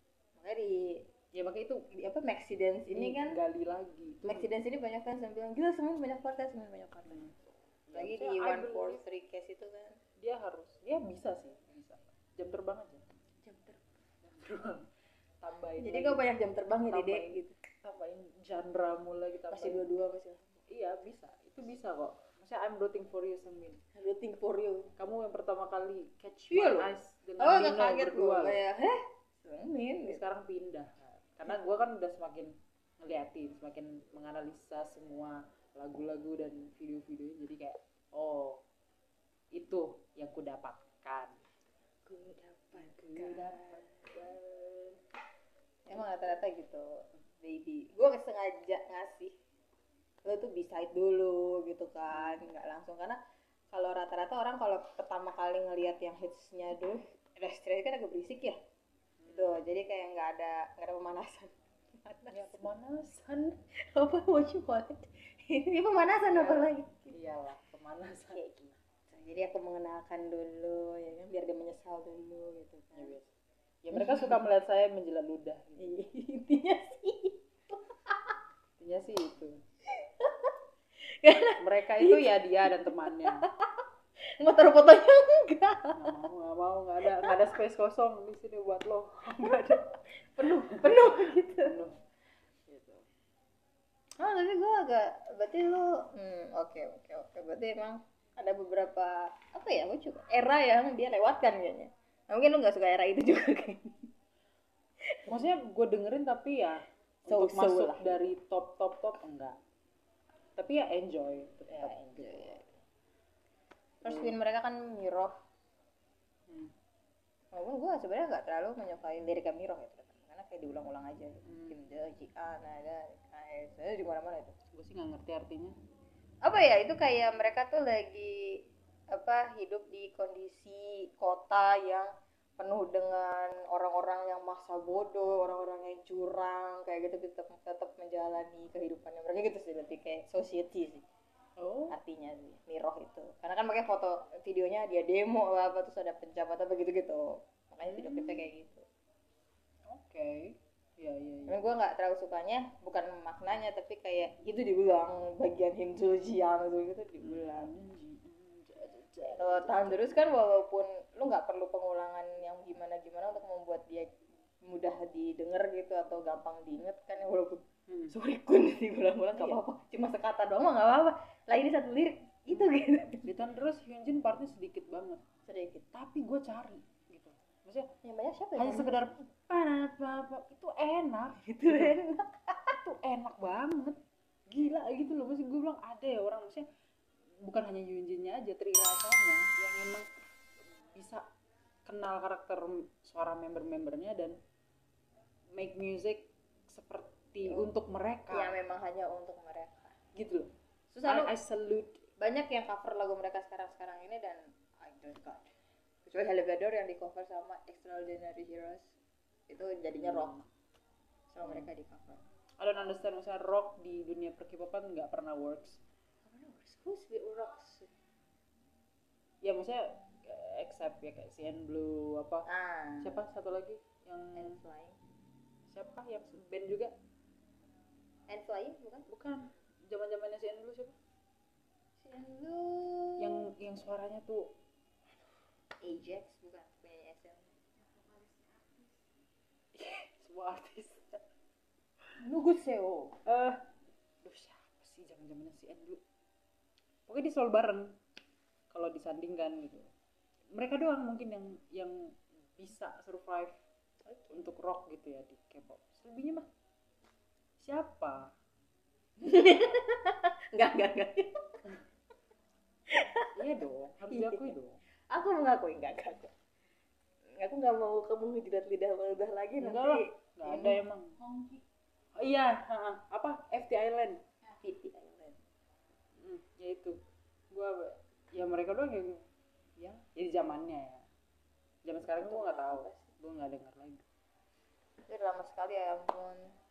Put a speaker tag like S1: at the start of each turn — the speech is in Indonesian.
S1: makanya di,
S2: ya makanya itu
S1: di apa Maxidance
S2: Iya,
S1: ini kan
S2: gali lagi itu
S1: Maxidance ini banyak fans yang bilang gila semuanya banyak partai semuanya banyak partai lagi di
S2: Iya. Ya, maksudnya I
S1: one
S2: believe.
S1: four three case itu kan
S2: dia harus dia bisa sih bisa jam terbang aja
S1: jam terbang
S2: jam terbang tambahin
S1: jadi
S2: lagi,
S1: kau banyak jam terbang ya dede
S2: Tambahin.
S1: gitu
S2: tambahin genre mulai kita
S1: masih dua dua masih
S2: iya bisa itu bisa kok maksudnya I'm rooting for you Semin
S1: rooting for you
S2: kamu yang pertama kali catch
S1: Iya
S2: my
S1: loh.
S2: eyes dengan
S1: oh
S2: Dino
S1: nggak kaget
S2: berdua
S1: gua
S2: loh.
S1: kayak heh gitu. Semin
S2: Ini sekarang pindah karena gue kan udah semakin ngeliatin semakin menganalisa semua lagu-lagu dan video-videonya jadi kayak oh itu yang ku dapatkan
S1: gue dapat
S2: Ku dapatkan.
S1: emang rata-rata gitu baby gue sengaja ngasih lo tuh beside dulu gitu kan nggak langsung karena kalau rata-rata orang kalau pertama kali ngelihat yang hitsnya dulu restrikasi kan agak berisik ya gitu jadi kayak nggak ada nggak ada pemanasan
S2: ya pemanasan
S1: apa what you want ini pemanasan apa lagi
S2: iyalah pemanasan
S1: kayak gitu jadi aku mengenalkan dulu ya kan biar dia menyesal dulu gitu
S2: Ya,
S1: kan
S2: biasa. ya mereka suka melihat saya menjilat ludah gitu.
S1: Iya, intinya sih
S2: intinya sih itu mereka itu ya dia dan temannya
S1: mau taruh fotonya enggak
S2: nggak mau nggak mau nggak ada nggak ada ada space kosong di sini buat lo nggak ada
S1: penuh penuh gitu
S2: penuh gitu
S1: ah tapi gue agak berarti lu hmm, oke oke oke berarti emang ada beberapa apa ya gue juga era yang dia lewatkan kayaknya nah, mungkin lu nggak suka era itu juga kayaknya
S2: maksudnya gue dengerin tapi ya
S1: So-
S2: untuk
S1: so
S2: masuk
S1: lah.
S2: dari top top top enggak tapi ya enjoy
S1: ya,
S2: tetap
S1: enjoy, ya. terus pin mereka kan miroh
S2: Hmm.
S1: walaupun gue sebenarnya nggak terlalu menyukai liriknya miroh ya ternyata. karena kayak diulang-ulang aja gitu
S2: Hmm.
S1: Kim Do, Ji An, ada AS, ada di mana-mana itu
S2: gue sih nggak ngerti artinya
S1: apa ya itu kayak mereka tuh lagi apa hidup di kondisi kota yang penuh dengan orang-orang yang masa bodoh, orang-orang yang curang, kayak gitu tetap tetap menjalani kehidupannya mereka gitu sih berarti kayak society sih
S2: oh
S1: artinya sih miroh itu karena kan pakai foto videonya dia demo lah apa terus ada penjabat apa gitu gitu makanya video klipnya kayak gitu
S2: oke ya ya ya
S1: Cuman gue nggak terlalu sukanya bukan maknanya tapi kayak itu dibilang bagian Hindu Jiang itu gitu dibilang Kalau tahan terus kan walaupun lu nggak perlu pengulangan yang gimana gimana untuk membuat dia mudah didengar gitu atau gampang diinget kan ya walaupun
S2: Hmm.
S1: sorry kun diulang-ulang nggak apa-apa cuma sekata doang mah nggak apa-apa lah ini satu lirik itu gitu
S2: di tahun terus Hyunjin partnya sedikit banget
S1: sedikit
S2: tapi gue cari gitu maksudnya
S1: yang banyak siapa ya
S2: hanya sekedar "Para, pa, pa," itu enak
S1: gitu enak
S2: itu enak banget gila gitu loh maksud gue bilang ada ya orang maksudnya bukan hanya Yunjinnya aja Tri Rasanya yang emang bisa kenal karakter suara member-membernya dan make music seperti
S1: Oh.
S2: untuk
S1: ya
S2: mereka
S1: memang hanya untuk mereka
S2: gitu loh
S1: susah lu
S2: I, I salute
S1: banyak yang cover lagu mereka sekarang-sekarang ini dan I don't got kecuali Halle Berry yang di cover sama Extraordinary Heroes itu jadinya rock sama mereka di cover
S2: I don't understand maksudnya rock di dunia perkipopan nggak pernah works
S1: Who's the Urox?
S2: ya maksudnya eh, except ya kayak CN Blue apa
S1: Ah,
S2: siapa satu lagi yang
S1: And Flying.
S2: siapa yang band juga
S1: And Flying bukan?
S2: bukan zaman zamannya CN Blue siapa
S1: Si Lu.
S2: yang yang suaranya tuh
S1: Ajax bukan punya SM.
S2: sebuah artis eh
S1: Nugu Seo.
S2: aduh, siapa sih zaman zamannya si Andrew pokoknya di selalu bareng kalau disandingkan gitu mereka doang mungkin yang yang bisa survive untuk rock gitu ya di K-pop selebihnya mah siapa
S1: Enggak, enggak, enggak.
S2: iya dong harus
S1: Iya.
S2: diakui dong
S1: Aku mengakui enggak, enggak. enggak. Aku enggak mau kamu ngejilat lidah ludah lagi
S2: Enggak
S1: Iya, nanti. Iya.
S2: lah. nggak ada emang oh, iya ha, ha. apa FT Island
S1: Piti Island.
S2: Hmm, ya itu gua ya mereka doang yang ya jadi zamannya ya zaman sekarang gua nggak tahu gua nggak dengar lagi
S1: Itu lama sekali ya ampun.
S2: Gitu.